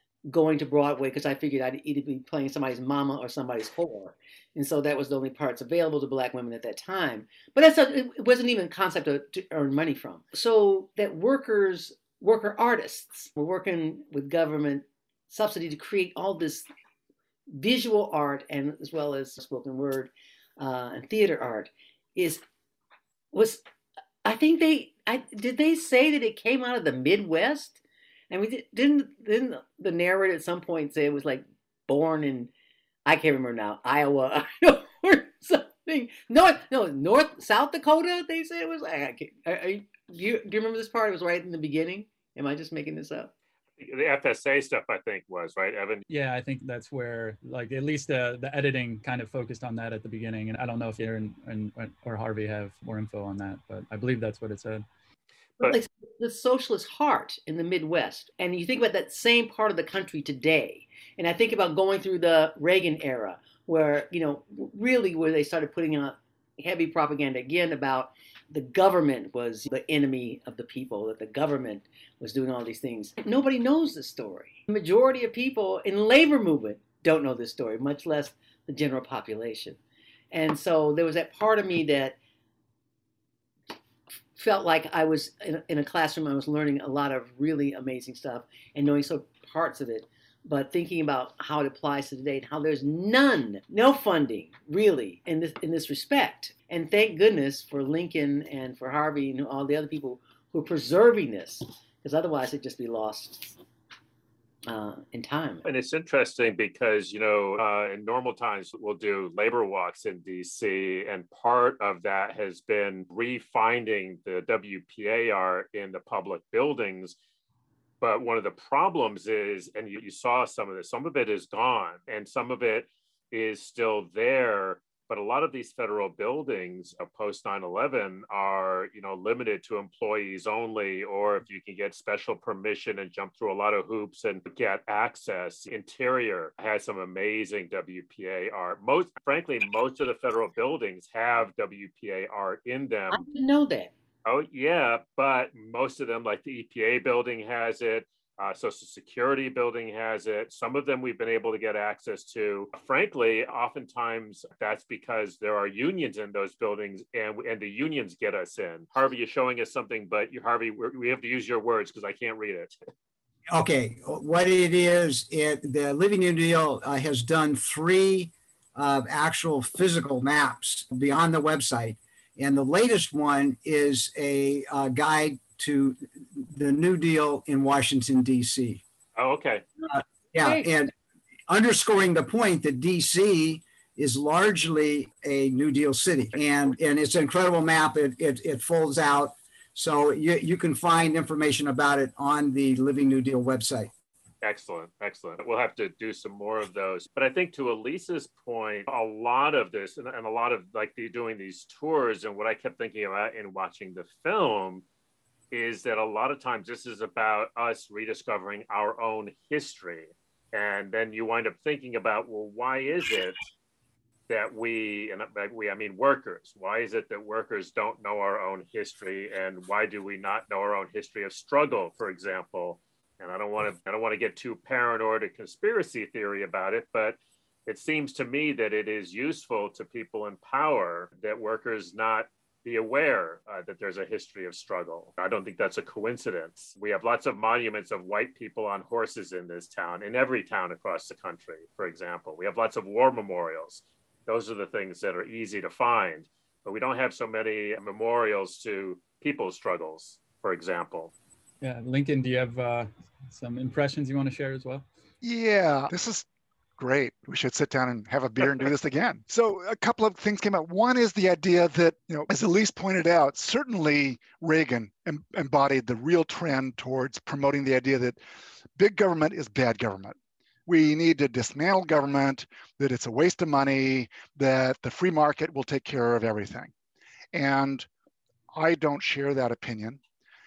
going to Broadway because I figured I'd either be playing somebody's mama or somebody's whore. And so that was the only parts available to black women at that time. But that's a, it wasn't even a concept to, to earn money from. So that workers, worker artists were working with government subsidy to create all this visual art and as well as spoken word uh, and theater art is was I think they I did they say that it came out of the Midwest and we didn't didn't the narrator at some point say it was like born in I can't remember now Iowa? Or something. No no North South Dakota they said it was? I, I, I, do you do you remember this part? It was right in the beginning? Am I just making this up? The FSA stuff, I think, was right, Evan. Yeah, I think that's where, like, at least the the editing kind of focused on that at the beginning, and I don't know if Aaron and, or Harvey have more info on that, but I believe that's what it said. But like the socialist heart in the Midwest, and you think about that same part of the country today, and I think about going through the Reagan era, where you know, really, where they started putting out heavy propaganda again about the government was the enemy of the people, that the government was doing all these things. Nobody knows the story. The majority of people in labor movement don't know this story, much less the general population. And so there was that part of me that felt like I was in a, in a classroom, I was learning a lot of really amazing stuff and knowing so parts of it but thinking about how it applies to today and how there's none, no funding really in this in this respect. And thank goodness for Lincoln and for Harvey and all the other people who are preserving this, because otherwise it'd just be lost uh, in time. And it's interesting because, you know, uh, in normal times, we'll do labor walks in DC, and part of that has been refinding the WPAR in the public buildings but one of the problems is, and you, you saw some of this, some of it is gone and some of it is still there. But a lot of these federal buildings post 9-11 are, you know, limited to employees only, or if you can get special permission and jump through a lot of hoops and get access. Interior has some amazing WPA art. Most, frankly, most of the federal buildings have WPA art in them. I didn't know that. Oh yeah, but most of them, like the EPA building, has it. Uh, Social Security building has it. Some of them we've been able to get access to. Frankly, oftentimes that's because there are unions in those buildings, and and the unions get us in. Harvey, you're showing us something, but you, Harvey, we have to use your words because I can't read it. Okay, what it is, it the Living New Deal uh, has done three uh, actual physical maps beyond the website and the latest one is a uh, guide to the New Deal in Washington, D.C. Oh, okay. Uh, yeah, and underscoring the point that D.C. is largely a New Deal city, and and it's an incredible map. It it, it folds out, so you you can find information about it on the Living New Deal website. Excellent, excellent. We'll have to do some more of those. But I think to Elise's point, a lot of this and, and, a lot of like the, doing these tours and what I kept thinking about in watching the film is that a lot of times this is about us rediscovering our own history. And then you wind up thinking about, well, why is it that we, and we, I mean workers, why is it that workers don't know our own history? And why do we not know our own history of struggle, for example? And I don't want to, I don't want to get too paranoid or conspiracy theory about it, but it seems to me that it is useful to people in power that workers not be aware uh, that there's a history of struggle. I don't think that's a coincidence. We have lots of monuments of white people on horses in this town, in every town across the country, for example. We have lots of war memorials. Those are the things that are easy to find, but we don't have so many memorials to people's struggles, for example. Yeah, Lincoln, do you have uh, some impressions you want to share as well? Yeah, this is great. We should sit down and have a beer and do this again. So a couple of things came out. One is the idea that, you know, as Elise pointed out, certainly Reagan em- embodied the real trend towards promoting the idea that big government is bad government. We need to dismantle government, that it's a waste of money, that the free market will take care of everything. And I don't share that opinion.